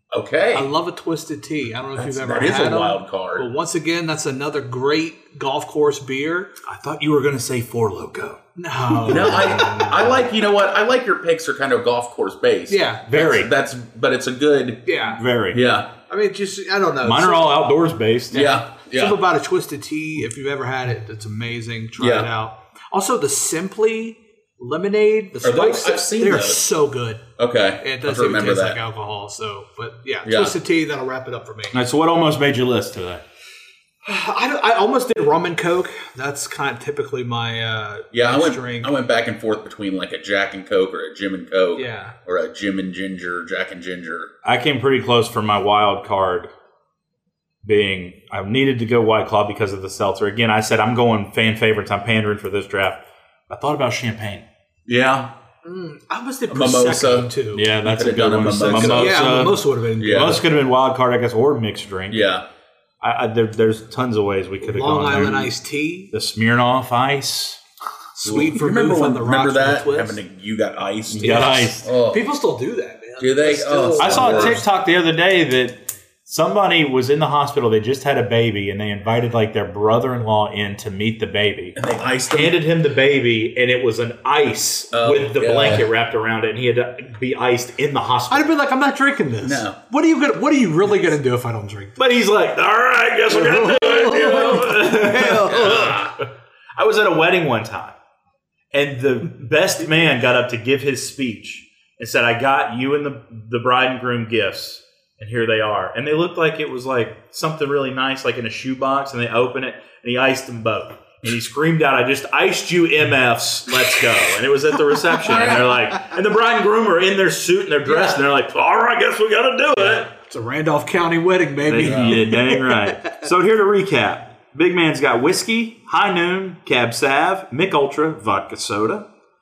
Okay. I love a twisted tea. I don't know That's- if you've ever that is had a them, wild card. but once again, that's another great golf course beer. I thought you were going to say four loco. No, No, I, I like you know what I like. Your picks are kind of golf course based. yeah, Very, that's but it's a good. yeah. very. Yeah, I mean, just I don't know. Mine are all outdoors based. yeah, yeah. Something about a twisted tea. If you've ever had it, it's amazing. Try Yeah. it out. Also, the Simply lemonade, the Are those- spikes, I've seen they're those. so good. Okay, It I have does to even remember taste that. like alcohol. So, but yeah, Yeah. twisted tea. That'll wrap it up for me. All right, so what almost made your list today? I, don't- I almost did rum and coke. That's kind of typically my uh, yeah, I nice went. drink. I went back and forth between like a Jack and Coke or a Jim and Coke, yeah, or a Jim and Ginger, Jack and Ginger. I came pretty close for my wild card being I needed to go White Claw because of the seltzer. Again, I said I'm going fan favorites. I'm pandering for this draft. I thought about champagne. Yeah, Mm, I almost did A mimosa. prosecco too. Yeah, that's Could've a good done a one. Mimosa. mimosa. Mimosa. yeah, mimosa would have been Yeah. Mimosa could have been wild card, I guess, or mixed drink. yeah, I, I, there, there's tons of ways we could good. have Long gone. there. Island iced tea, The Smirnoff Ice. sweet You for remember on when- the remember rocks that with a having twist. to, you got iced. You got iced. Oh. People still do that, man. Do they? They're Oh, still- I saw a Worst. TikTok the other day that somebody was in the hospital. They just had a baby, and they invited like their brother-in-law in to meet the baby. and they iced them. Handed him the baby, and it was an ice Oh, with the God. blanket wrapped around it, and he had to be iced in the I'd hospital. have been like, I'm not drinking this. No. What are you gonna? What are you really gonna do if I don't drink? but he's like, "All right, guess we're gonna do it." you know? I was at a wedding one time, and the best man got up to give his speech and said, "I got you and the the bride and groom gifts." and here they are. And they looked like it was like something really nice, like in a shoebox, and they open it and he iced them both. And he screamed out, I just iced you MFs, let's go. And it was at the reception. And they're like, and the bride and groom are in their suit and their dress, and they're like, all right, I guess we gotta do it. It's a Randolph County wedding, baby. Yeah, dang right. So here to recap. Big Man's got whiskey, High Noon, Cab Sav, Mick Ultra, vodka soda.